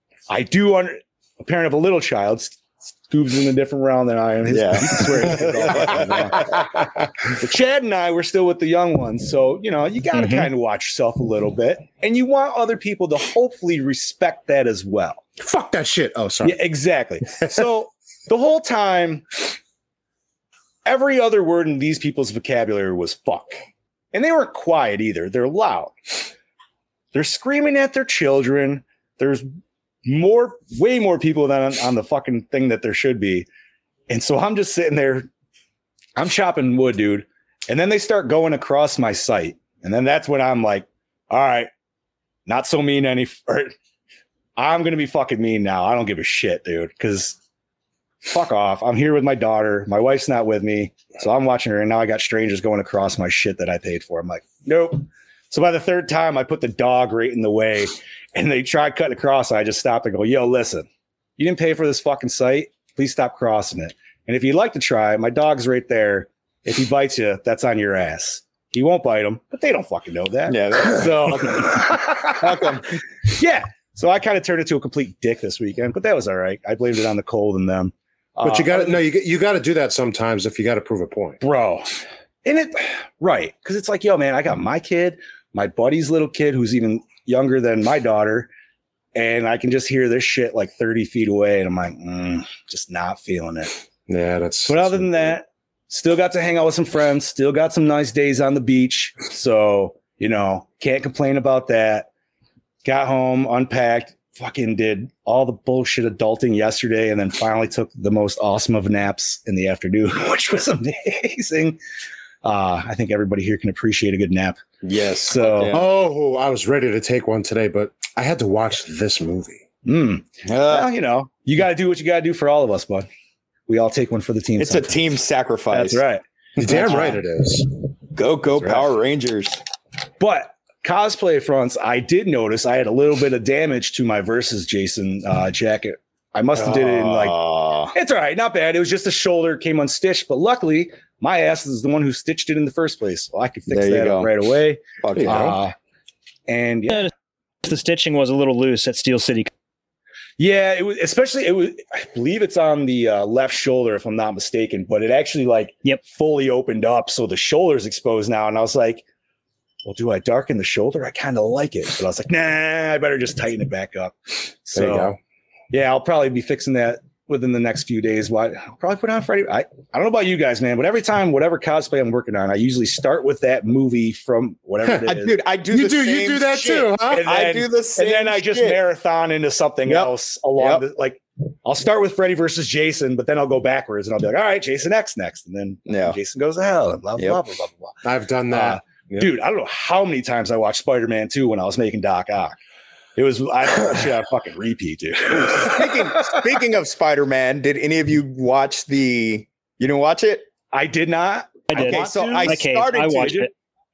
I do under a parent of a little child. S- Scoob's in a different realm than I am. His, Yeah. he swears he's all fucking wrong. But Chad and I were still with the young ones, so you know you got to Mhm. kind of watch yourself a little bit, and you want other people to hopefully respect that as well. Fuck that shit. Oh, sorry. Yeah, exactly. So the whole time, every other word in these people's vocabulary was fuck. And they weren't quiet either. They're loud. They're screaming at their children. There's more, way more people than on, on the fucking thing that there should be. And so I'm just sitting there, I'm chopping wood, dude. And then they start going across my site. And then that's when I'm like, all right, not so mean any, or I'm gonna be fucking mean now. I don't give a shit, dude. Because fuck off. I'm here with my daughter. My wife's not with me, so I'm watching her. And now I got strangers going across my shit that I paid for. I'm like, nope. So by the third time, I put the dog right in the way, and they tried cutting across. And I just stopped and go, yo, listen, you didn't pay for this fucking site. Please stop crossing it. And if you'd like to try, my dog's right there. If he bites you, that's on your ass. He won't bite him, but they don't fucking know that. Yeah. that- So, um, yeah. So I kind of turned into a complete dick this weekend, but that was all right. I blamed it on the cold and them. But you Uh, got to no, you you got to do that sometimes if you got to prove a point. bro. And it, right. Cause it's like, yo, man, I got my kid, my buddy's little kid who's even younger than my daughter. And I can just hear this shit like 30 feet away. And I'm like, mm, just not feeling it. Yeah, that's. But other than that, still got to hang out with some friends, still got some nice days on the beach. So, you know, can't complain about that. Got home, unpacked, fucking did all the bullshit adulting yesterday, and then finally took the most awesome of naps in the afternoon, which was amazing. Uh, I think everybody here can appreciate a good nap. yes. So, Yeah. oh, I was ready to take one today, but I had to watch this movie. mm, Uh, well, you know, you got to do what you got to do for all of us, bud. We all take one for the team. it's a sometimes. team sacrifice. That's right. You're damn right it is. Go, go, That's right. Power Rangers. But cosplay fronts, I did notice I had a little bit of damage to my versus Jason uh, jacket. I must have did it in Oh. like Aw. it's all right, not bad. It was just the shoulder came unstitched, but luckily my ass is the one who stitched it in the first place, so I could fix There you that go. up right away. Fuck Yeah. yeah. Uh, and yeah, The stitching was a little loose at Steel City. yeah, it was especially it was. I believe it's on the uh, left shoulder, if I'm not mistaken. But it actually like Yep. fully opened up, so the shoulder's exposed now. And I was like, well, do I darken the shoulder? I kind of like it, but I was like, nah, I better just tighten it back up. So There you go. yeah, I'll probably be fixing that within the next few days. Why I'll probably put it on Friday. I, I don't know about you guys, man, but every time whatever cosplay I'm working on, I usually start with that movie from whatever I, it is. dude, I do. You the do you same do that shit. too, huh? And I then- do the same. and then I just shit. marathon into something Yep. else along Yep. the like I'll start with Freddy versus Jason, but then I'll go backwards and I'll be like, all right, Jason X next. And then Yeah. Jason goes to hell and blah, Yep. blah, blah, blah, blah. I've done that. Uh, Dude, I don't know how many times I watched Spider Man 2 when I was making Doc Ock. It was, I shit, I fucking repeat, dude. Speaking, speaking of Spider Man, did any of you watch the? You didn't watch it? I did not. I did. Okay, so I okay, started I to. watched it.